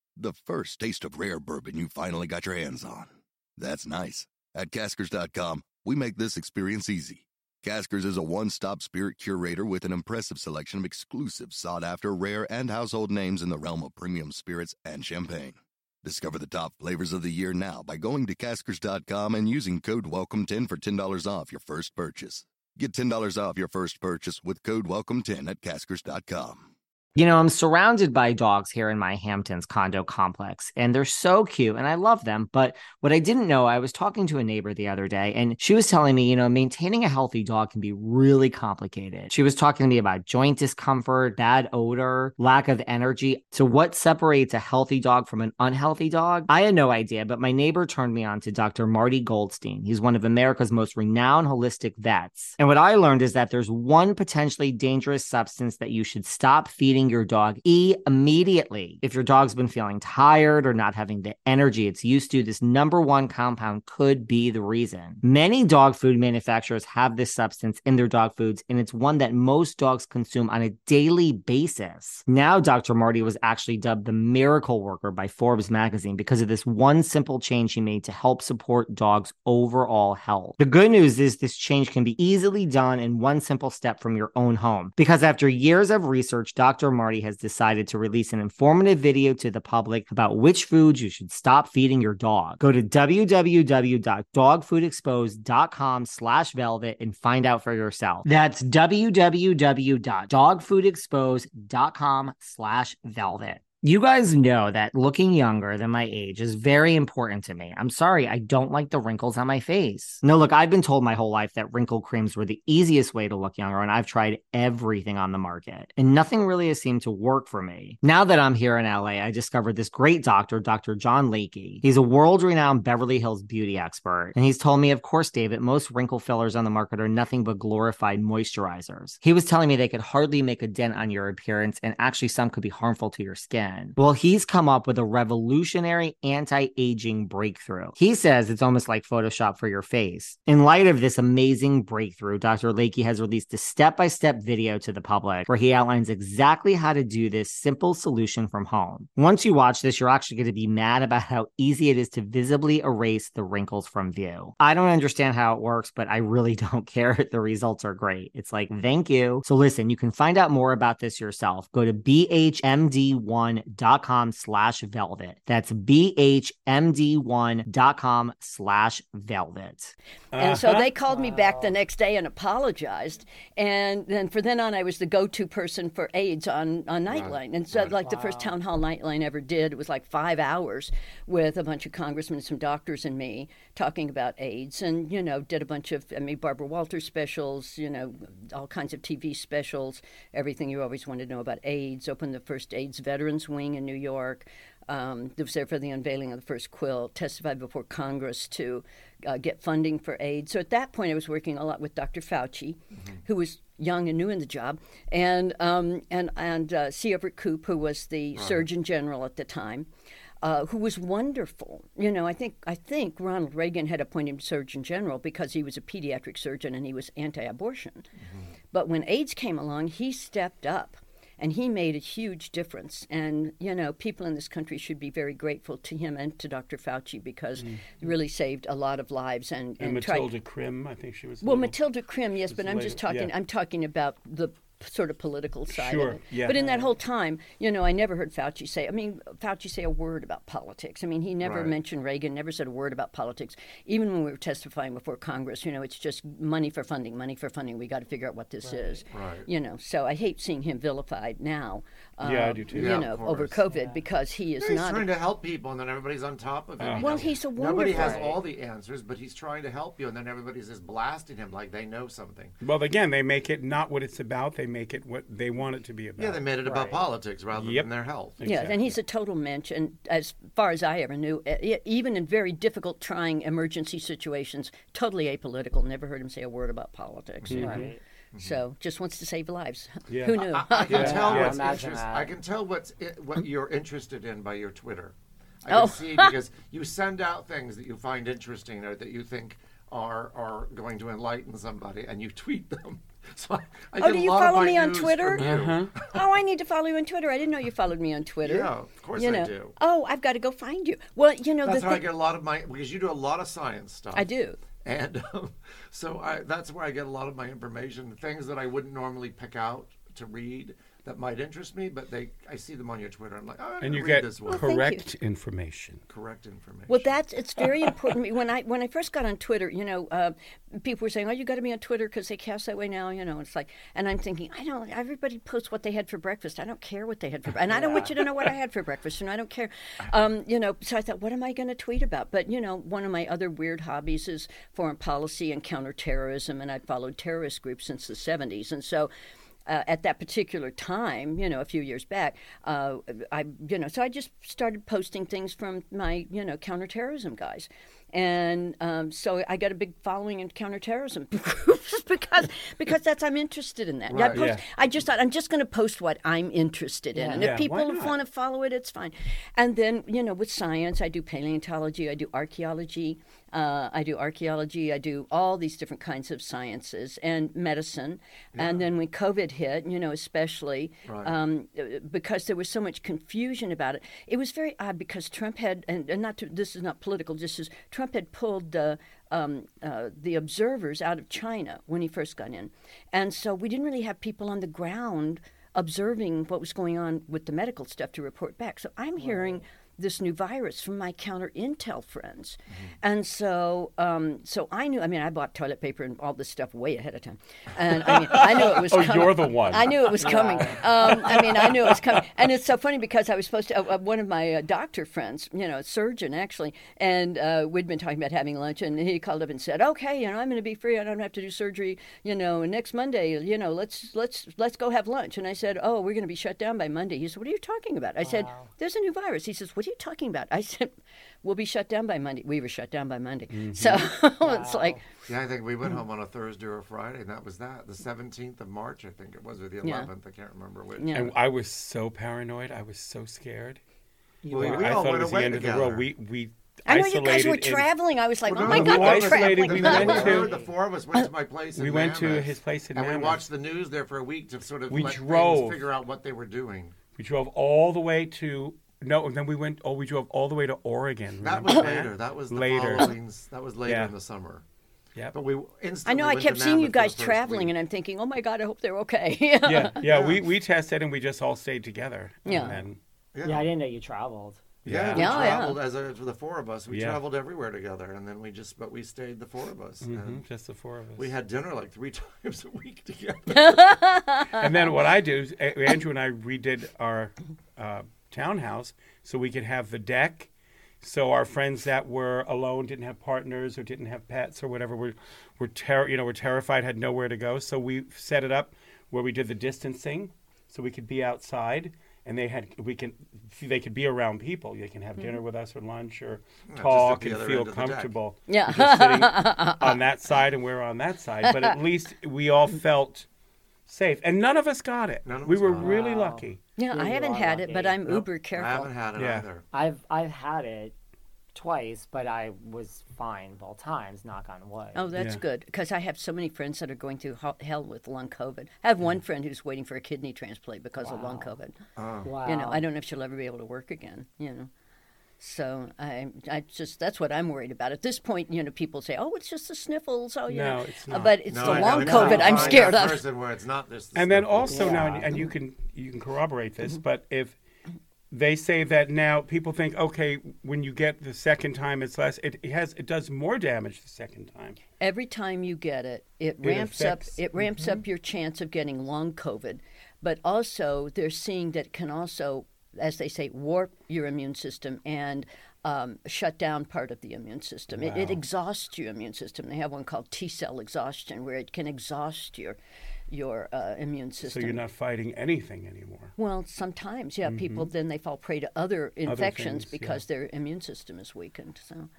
The first taste of rare bourbon you finally got your hands on. That's nice. At Caskers.com, we make this experience easy. Caskers is a one stop spirit curator with an impressive selection of exclusive, sought after, rare, and household names in the realm of premium spirits and champagne. Discover the top flavors of the year now by going to Caskers.com and using code WELCOME10 for $10 off your first purchase. Get $10 off your first purchase with code WELCOME10 at Caskers.com. You know, I'm surrounded by dogs here in my Hamptons condo complex, and they're so cute and I love them. But what I didn't know, I was talking to a neighbor the other day, and she was telling me, you know, maintaining a healthy dog can be really complicated. She was talking to me about joint discomfort, bad odor, lack of energy. So, what separates a healthy dog from an unhealthy dog? I had no idea, but my neighbor turned me on to Dr. Marty Goldstein. He's one of America's most renowned holistic vets. And what I learned is that there's one potentially dangerous substance that you should stop feeding your dog E immediately. If your dog's been feeling tired or not having the energy it's used to, this number one compound could be the reason. Many dog food manufacturers have this substance in their dog foods, and it's one that most dogs consume on a daily basis. Now, Dr. Marty was actually dubbed the miracle worker by Forbes magazine because of this one simple change he made to help support dogs' overall health. The good news is this change can be easily done in one simple step from your own home because after years of research, Dr. Marty has decided to release an informative video to the public about which foods you should stop feeding your dog. Go to www.dogfoodexposed.com slash velvet and find out for yourself. That's www.dogfoodexposed.com slash velvet. You guys know that looking younger than my age is very important to me. I'm sorry, I don't like the wrinkles on my face. No, look, I've been told my whole life that wrinkle creams were the easiest way to look younger, and I've tried everything on the market, and nothing really has seemed to work for me. Now that I'm here in LA, I discovered this great doctor, Dr. John Layke. He's a world renowned Beverly Hills beauty expert, and he's told me, of course, David, most wrinkle fillers on the market are nothing but glorified moisturizers. He was telling me they could hardly make a dent on your appearance, and actually, some could be harmful to your skin. Well, he's come up with a revolutionary anti aging breakthrough. He says it's almost like Photoshop for your face. In light of this amazing breakthrough, Dr. Layke has released a step by step video to the public where he outlines exactly how to do this simple solution from home. Once you watch this, you're actually going to be mad about how easy it is to visibly erase the wrinkles from view. I don't understand how it works, but I really don't care. The results are great. It's like, thank you. So listen, you can find out more about this yourself. Go to BHMD1.com slash velvet. That's BHMD1.com slash velvet. And so they called me back the uh-huh. next day and apologized. And then for then on, I was the go-to person for AIDS on, on Nightline. And so, like the first town hall Nightline ever did, it was like five hours with a bunch of congressmen, some doctors, and me talking about AIDS. And you know, did a bunch of I mean Barbara Walters specials, you know, all kinds of TV specials, everything you always wanted to know about AIDS. Opened the first AIDS Veterans Wing in New York. Um, was there for the unveiling of the first quilt. Testified before Congress to uh, get funding for AIDS. So at that point, I was working a lot with Dr. Fauci, who was young and new in the job, and um, and and uh, C. Everett Koop, who was the Surgeon General at the time. Uh, who was wonderful. You know, I think I think Ronald Reagan had appointed him Surgeon General because he was a pediatric surgeon and he was anti-abortion. But when AIDS came along, he stepped up and he made a huge difference. And, you know, people in this country should be very grateful to him and to Dr. Fauci because Mm. he really saved a lot of lives and, And, and tried- Matilda Krim, I think she was. well, little- Matilda Krim, yes, but I'm just talking. yeah. I'm talking about the sort of political side Sure, of it. yeah. But in that whole time, you know, I never heard Fauci say. I mean, Fauci say a word about politics. I mean, he never Right. mentioned Reagan. Never said a word about politics. Even when we were testifying before Congress, you know, it's just money for funding, money for funding. We got to figure out what this is. right. You know, so I hate seeing him vilified now. Yeah, I uh, do too. You Yeah, know, over course. COVID because he is Yeah, he's not. trying to help people, and then everybody's on top of him. Well, he's a wonderful. Nobody has all the answers, but he's trying to help you, and then everybody's just blasting him like they know something. Well, again, they make it not what it's about. They make it what they want it to be about. Yeah, they made it about politics rather Yep. than their health. Yeah, and he's a total mensch. And as far as I ever knew, even in very difficult, trying emergency situations, totally apolitical. Never heard him say a word about politics. you know. Mhm. So just wants to save lives. Yeah. Who knew? I, I can Yeah. tell Yeah. what's Imagine interest. I can tell what's i what you're interested in by your Twitter. I Oh. can see because you send out things that you find interesting or that you think are are going to enlighten somebody, and you tweet them. So I, I Oh, do you follow me on Twitter? Uh-huh. oh, I need to follow you on Twitter. I didn't know you followed me on Twitter. Yeah, of course you I do. Oh, I've got to go find you. Well, you know That's how I get a lot of my because you do a lot of science stuff. I do. and um, so I, that's where I get a lot of my information. Things that I wouldn't normally pick out to read that might interest me, but they I see them on your Twitter. I'm like, oh, And you read get this one. thank you. correct information. correct information. Well, that's it's very important. to me. When I when I first got on Twitter, you know, uh, people were saying, "Oh, you got to be on Twitter because they cast that way now." You know, it's like, and I'm thinking, I don't. Everybody posts what they had for breakfast. I don't care what they had for, and I don't want you to know what I had for breakfast, and I don't care. Um, you know, so I thought, what am I going to tweet about? But you know, one of my other weird hobbies is foreign policy and counterterrorism, and I followed terrorist groups since the '70s, and so uh, at that particular time, you know, a few years back, uh, I, you know, so I just started posting things from my, you know, counterterrorism guys. And um, so I got a big following in counterterrorism groups because because that's I'm interested in that. I, post, Yeah. I just thought I'm just going to post what I'm interested in, Yeah. and Yeah, if people want to follow it, it's fine. And then you know, with science, I do paleontology, I do archaeology, uh, I do archaeology, I do all these different kinds of sciences and medicine. And then when COVID hit, you know, especially um, uh, because there was so much confusion about it, it was very odd because Trump had, and, and not to, this is not political, just as Trump had pulled. Uh, um, uh, the observers out of China when he first got in. And so we didn't really have people on the ground observing what was going on with the medical stuff to report back. So I'm hearing this new virus from my counter intel friends, and so um, so I knew. I mean, I bought toilet paper and all this stuff way ahead of time, and I mean, I knew it was. Oh, coming. you're the one. I knew it was coming. Um, I mean, I knew it was coming, and it's so funny because I was supposed to. Uh, uh, one of my uh, doctor friends, you know, a surgeon actually, and uh, we'd been talking about having lunch, and he called up and said, "Okay, you know, I'm going to be free. I don't have to do surgery. You know, next Monday. You know, let's let's let's go have lunch." And I said, "Oh, we're going to be shut down by Monday." He said, "What are you talking about?" I said, "There's a new virus." He says, "What you talking about?" I said, "We'll be shut down by Monday." We were shut down by Monday, mm-hmm. so it's like. Yeah, I think we went home on a Thursday or a Friday, and that was that. The 17th of March, I think it was, or the 11th. Yeah. I can't remember which. Yeah. And I was so paranoid. I was so scared. Well, We- we I all thought went it was the away end of the world. We we I know you guys were in- traveling. I was like, Well, "Oh no, my God, we we're isolated. traveling!" We went to- the four of us went to my place. In We went to his place in and we watched the news there for a week to sort of We let drove. figure out what they were doing. We drove all the way to no, and then we went. Oh, we drove all the way to Oregon. That Remember was later. That was the later. That was later Yeah. in the summer. Yeah, But we I instantly know. I kept seeing you Mammoth for the guys traveling, week. and I'm thinking, "Oh my God, I hope they're okay." yeah, yeah. We we tested and we just all stayed together. Yeah. And then, Yeah. Yeah, I didn't know you traveled. Yeah, we Yeah, yeah. traveled as a, for the four of us. We Yeah. traveled everywhere together, and then we just, but we stayed the four of us, mhm, and just the four of us. we had dinner like three times a week together. and then what I do is Andrew and I redid our uh, townhouse so we could have the deck. So our friends that were alone, didn't have partners or didn't have pets or whatever, were were ter- you know were terrified, had nowhere to go. So we set it up where we did the distancing, so we could be outside, and they had we can they could be around people. They can have hmm. dinner with us or lunch or just talk and feel end of the deck. comfortable. Yeah. Just sitting on that side and we're on that side, but at least we all felt safe, and none of us got it. None of we us were got it. really Wow. lucky. Yeah, Yeah, I haven't had it, but. I'm Nope, uber careful. I haven't had it Yeah. either. I've I've had it twice, but I was fine both times. Knock on wood. Oh, that's Yeah. good because I have so many friends that are going through hell with long COVID. I have one friend who's waiting for a kidney transplant because of long Wow. COVID. wow. You know, I don't know if she'll ever be able to work again. You know, so I, I just that's what I'm worried about at this point. You know, people say, "Oh, it's just the sniffles." Oh, you No, know, it's Uh, but it's No, the I long it's COVID. not I'm find scared that of. person where it's not this. And then sniffles. also now, and you can you can corroborate this, but if they say that now people think, okay, when you get the second time, it's less. It, it has it does more damage the second time. Every time you get it, it It ramps affects- up. It ramps up your chance of getting long COVID, but also they're seeing that it can also, as they say, warp your immune system and um, shut down part of the immune system. It, it exhausts your immune system. They have one called T cell exhaustion, where it can exhaust your your uh, immune system. So you're not fighting anything anymore. Well, sometimes, yeah. People then they fall prey to other infections things, yeah. because their immune system is weakened. So.